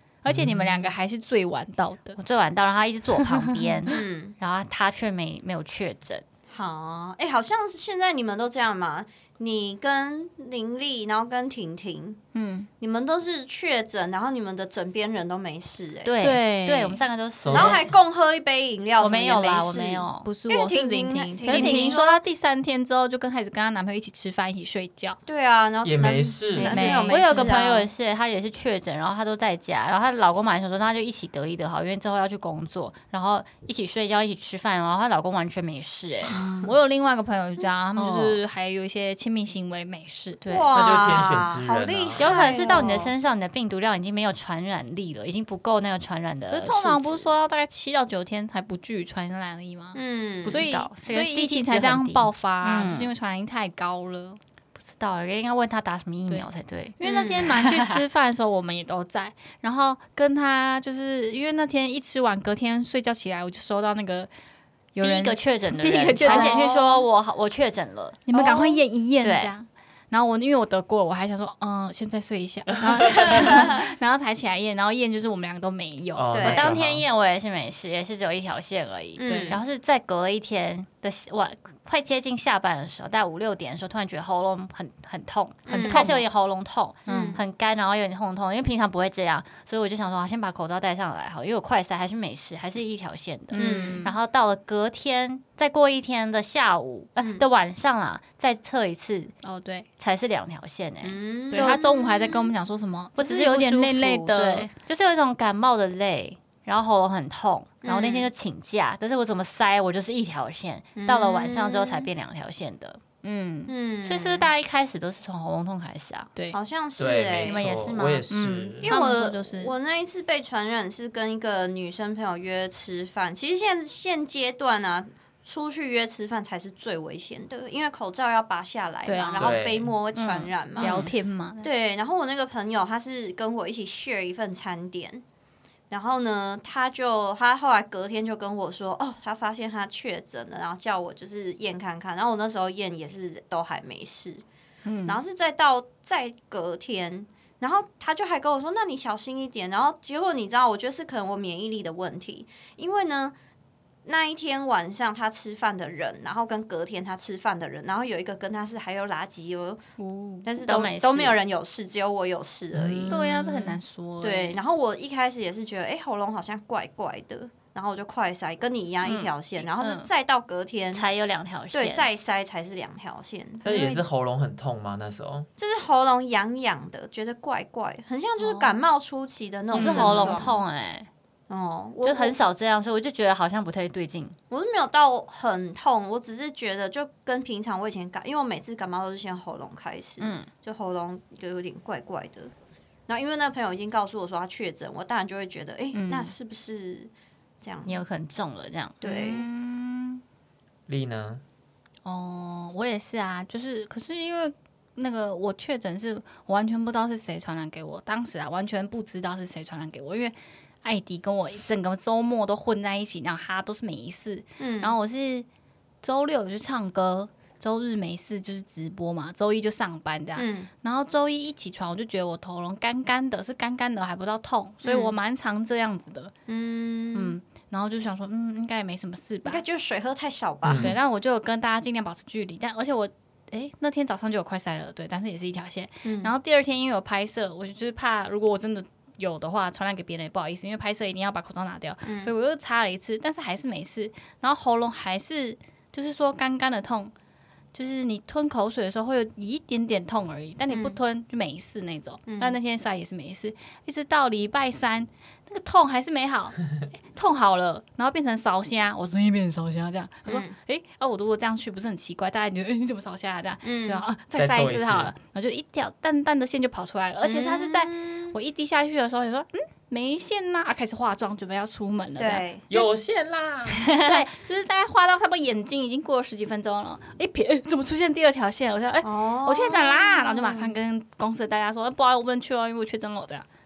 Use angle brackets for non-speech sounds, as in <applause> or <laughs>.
而且你们嗯两个还是最晚到的。我最晚到，然后他一直坐我旁边，嗯，然后他却没没有确诊。好，哎，好像是现在你们都这样嘛？你跟林丽，然后跟婷婷，嗯，你们都是确诊，然后你们的枕边人都没事，哎，对对对，我们三个都是。然后还共喝一杯饮料，我什么没也有啦，事我没。有。不是因为我，是婷婷婷婷。婷可是婷婷婷婷说，她第三天之后就跟开始跟她男朋友一起吃饭，一起睡觉。对啊，然后也男没事男没朋友没事啊我有个朋友也是，她也是确诊，然后她都在家，然后她老公买想说，那她就一起得一得好，因为之后要去工作，然后一起睡觉，一起吃饭，然后她老公完全没事、哎，我有另外一个朋友就这样，他们就是还有一些亲密行为没事。对哇，那就天选之人啊好厉害哦有可能是到你的身上，你的病毒量已经没有传染力了，已经不够那个传染的可数是值。通常不是说要大概七到九天才不具传染力吗？嗯，不所以知道所这个以疫 CT 情值才这样很低爆发啊、嗯就是因为传染力太高了。不知道，应该问他打什么疫苗才对。因为那天蛮去吃饭的时候，我们也都在，然后跟他就是因为那天一吃完，隔天睡觉起来，我就收到那个有第人一个确诊 <laughs> 的第一人个确传诊简讯说我好我确诊了，你们赶快验一验对这样。哦然后我因为我得过，我还想说，嗯，现在睡一 <laughs> 下，然后然后才起来验，然后验就是我们两个都没有，哦对那我就当好天验我也是没事，也是只有一条线而已。嗯然后是在隔了一天的晚，快接近下班的时候，大概五六点的时候，突然觉得喉咙很很痛，嗯很开始有点喉咙痛，嗯很干，然后有点痛痛，因为平常不会这样，所以我就想说，啊先把口罩戴上来好，因为我快塞还是没事，还是一条线的。嗯然后到了隔天，再过一天的下午，呃、嗯的晚上啊，再测一次哦对，才是两条线哎、 <laughs> 嗯对他中午还在跟我们讲说什么，我我只只是嗯是不有点舒累累服的对，就是有一种感冒的累，然后喉咙很痛，然后那天嗯就请假，但是我怎么塞，我就是一条线，到了晚上之后才变两条线的，嗯，嗯所以是不是大家一开始都是从喉咙痛开始啊？对，好像是对，哎、没你们也错是吗我也是嗯，因为他们说我、就是我那一次被传染是跟一个女生朋友约吃饭，其实现现阶段呢、出去约吃饭才是最危险的，因为口罩要拔下来嘛，对啊然后对飞沫嗯会传染嘛。聊天嘛，对，然后我那个朋友他是跟我一起 share 一份餐点，然后呢，他就他后来隔天就跟我说，哦，他发现他确诊了，然后叫我就是验看看，然后我那时候验也是都还没事，然后是再到再隔天。然后他就还跟我说：“那你小心一点。”然后结果你知道，我觉得是可能我免疫力的问题，因为呢，那一天晚上他吃饭的人，然后跟隔天他吃饭的人，然后有一个跟他是还有垃圾哦，哦但是都都没都事嗯没有人有事，只有我有事而已。对呀，这很难说欸，对，然后我一开始也是觉得，哎、喉咙好像怪怪的，然后我就快塞，跟你一样一条线，然后是嗯再到隔天，才有两条线，对，再塞才是两条线，但也是喉咙很痛吗？那时候就是喉咙痒痒的，觉得怪怪，很像就是感冒初期的那我种哦嗯是嗯症状。喉咙痛哎、哦，我就很少这样，所以我就觉得好像不太对劲。我，我是没有到很痛，我只是觉得就跟平常我以前感，因为我每次感冒都是先喉咙开始，嗯，就喉咙就有点怪怪的。然后因为那个朋友已经告诉我说他确诊，我当然就会觉得，哎、嗯那是不是这样？你有可能中了这样。对，丽呢？哦，我也是啊，就是可是因为那个我确诊是我完全不知道是谁传染给我，当时啊完全不知道是谁传染给我，因为艾迪跟我整个周末都混在一起，然后他都是没事，嗯，然后我是周六有去唱歌，周日没事就是直播嘛，周一就上班这样，嗯，然后周一一起床我就觉得我喉咙干干的，是干干的还不到痛，所以我嗯蛮常这样子的，嗯，嗯，然后就想说嗯应该也没什么事吧应，该就是水喝太少吧？嗯对，但我就有跟大家尽量保持距离，但而且我。诶，那天早上就有快塞了，对，但是也是一条线。嗯然后第二天因为有拍摄，我就是怕如果我真的有的话传染给别人也不好意思，因为拍摄一定要把口罩拿掉，嗯所以我又擦了一次，但是还是没事。然后喉咙还是就是说干干的痛，就是你吞口水的时候会有一点点痛而已，但你不嗯吞就没事那种。但那天塞也是没事，一直到礼拜三那个痛还是没 <laughs> 好，诶痛好了，然后变成烧虾，我声音变成烧虾这样。他说嗯：“诶，啊，我如果这样去不是很奇怪？大家觉得诶你怎么烧虾、啊、这样？”嗯所以啊，再再塞一做一次次好了，然后就一条淡淡的线就跑出来了，而且它是在嗯我一滴下去的时候，你说嗯没线啦，啊开始化妆，准备要出门了，这样对，有限 <laughs> 啦，对，就是大概画到差不多眼睛已经过了十几分钟了，一瞥、诶怎么出现第二条线？我说哎、哦我确诊啦，然后就马上跟公司的大家说，哎不好意思，我不能去哦，因为我确诊了这样。